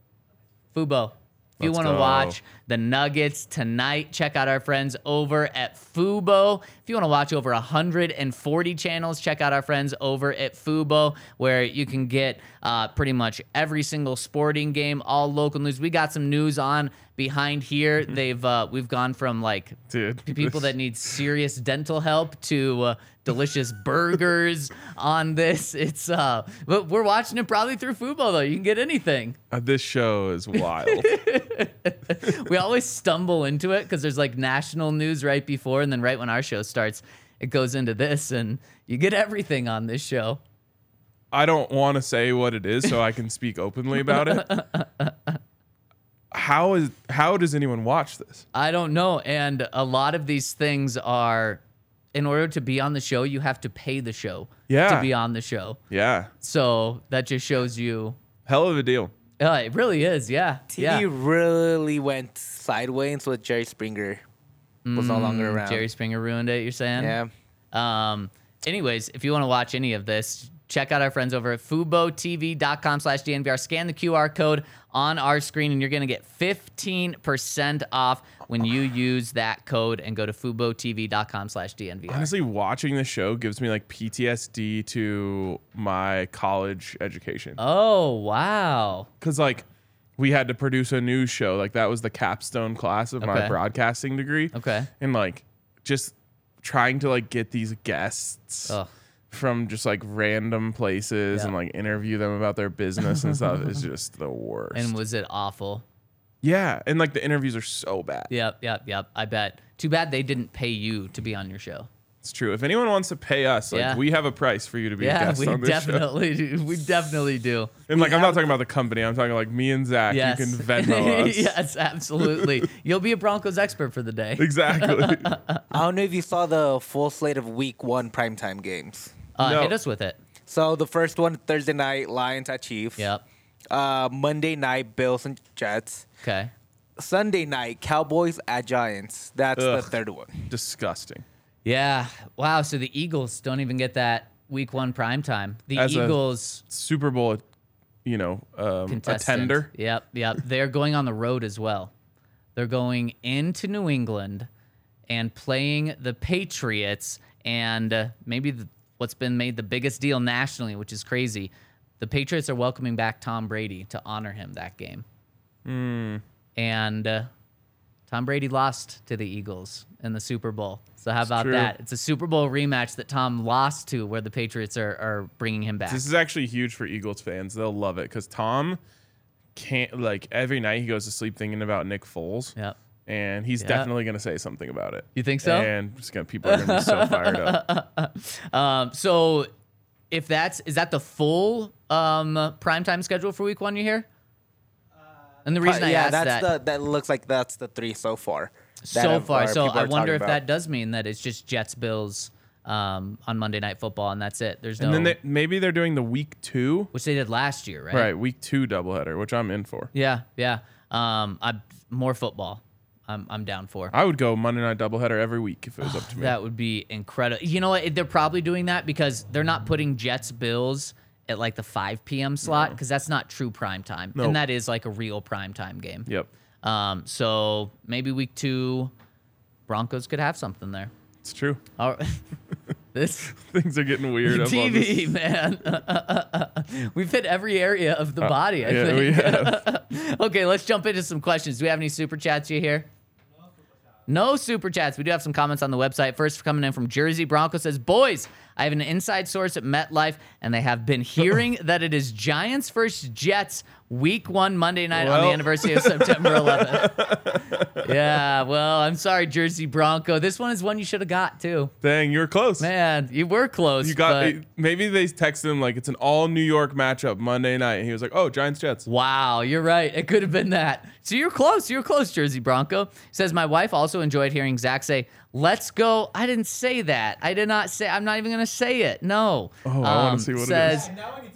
Fubo. If you Let's want to go. watch the Nuggets tonight, check out our friends over at Fubo. If you want to watch over 140 channels, check out our friends over at Fubo, where you can get uh, pretty much every single sporting game, all local news. We got some news on behind here. They've uh, we've gone from like Mm-hmm. Dude, p- people this- that need serious dental help to uh, delicious burgers on this. It's uh, but we're watching it probably through Fubo though. You can get anything Uh, this show is wild. we always stumble into it because there's like national news right before, and then right when our show starts, it goes into this, and you get everything on this show. I don't want to say what it is so I can speak openly about it. How is how does anyone watch this? I don't know. And a lot of these things are, in order to be on the show, you have to pay the show Yeah. to be on the show. Yeah, So that just shows you. hell of a deal. Uh, it really is, yeah. TV yeah. really went sideways with Jerry Springer was no longer around. Mm, Jerry Springer ruined it. You're saying? yeah. Um, anyways, if you want to watch any of this, check out our friends over at FuboTV.com slash DNVR. Scan the QR code on our screen, and you're going to get 15% off when you use that code and go to FuboTV.com slash DNVR. Honestly, watching this show gives me like PTSD to my college education Oh, wow. because like we had to produce a news show. Like that was the capstone class of my Okay. broadcasting degree. Okay. and like just trying to like get these guests. Ugh. From just like random places and like interview them about their business and stuff is just the worst. And was it awful? Yeah, and like the interviews are so bad. Yep, yep, yep. I bet. Too bad they didn't pay you to be on your show. It's true. If anyone wants to pay us, like Yeah. we have a price for you to be a Yeah, guest we on this show. definitely do. We definitely do. And like I'm not talking about the company. I'm talking like me and Zach. Yes. You can Venmo us. yes, absolutely. You'll be a Broncos expert for the day. Exactly. I don't know if you saw the full slate of week one primetime games. Uh, No. Hit us with it. So the first one Thursday night, Lions at Chiefs. Yep. Uh, Monday night, Bills and Jets. Okay. Sunday night, Cowboys at Giants. That's the Ugh. third one. Disgusting. Yeah. Wow. So the Eagles don't even get that week one prime time. The As a- Eagles Super Bowl, you know, um, contestant. attender. Yep. Yep. They're going on the road as well. They're going into New England and playing the Patriots and uh, maybe the, what's been made the biggest deal nationally, which is crazy. The Patriots are welcoming back Tom Brady to honor him that game. Hmm. And uh, Tom Brady lost to the Eagles in the Super Bowl. So how about true. that? It's a Super Bowl rematch that Tom lost to, where the Patriots are, are bringing him back. This is actually huge for Eagles fans. They'll love it because Tom can't like every night he goes to sleep thinking about Nick Foles. Yep. And he's definitely gonna say something about it. You think so? And just gonna people are gonna be so fired up. Um, so if that's is that the full um, primetime schedule for Week One? You hear? And the reason I Uh, yeah, asked that's that the that looks like that's the three so far. that so have- far, are- so people I are wonder if talking that about. does mean that it's just Jets Bills um, on Monday Night Football, and that's it. There's no And then they, maybe they're doing the week two, which they did last year, right? right? Week two doubleheader, which I'm in for. Yeah, yeah. Um, I more football. I'm I'm down for. I would go Monday night doubleheader every week if it was up to me. That would be incredible. You know what? They're probably doing that because they're not putting Jets Bills at like the 5 p.m. slot because that's not true prime time, No. and that is like a real prime time game. yep, Um, so maybe week two, Broncos could have something there. it's true. All right. this Things are getting weird. up on this- TV man, we've hit every area of the body. I Uh, Yeah, think. we have. okay, let's jump into some questions. Do we have any super chats you hear? No super chats. We do have some comments on the website. First, coming in from Jersey Bronco says, "Boys, I have an inside source at MetLife, and they have been hearing that it is Giants versus Jets Week one, Monday night on Well. the anniversary of September 11th. yeah, well, I'm sorry, Jersey Bronco. This one is one you should have got too. Dang, you were close. Man, you were close. You got but- maybe they texted him like it's an all New York matchup Monday night. And he was like, "Oh, Giants Mm, Jets." Wow, you're right. It could have been that. So you're close. You're close, Jersey Bronco. Says my wife also enjoyed hearing Zach say, "Let's go." I didn't say that. I did not say. I'm not even gonna say it. No. Um, Oh, I wanna see what it is. says, it-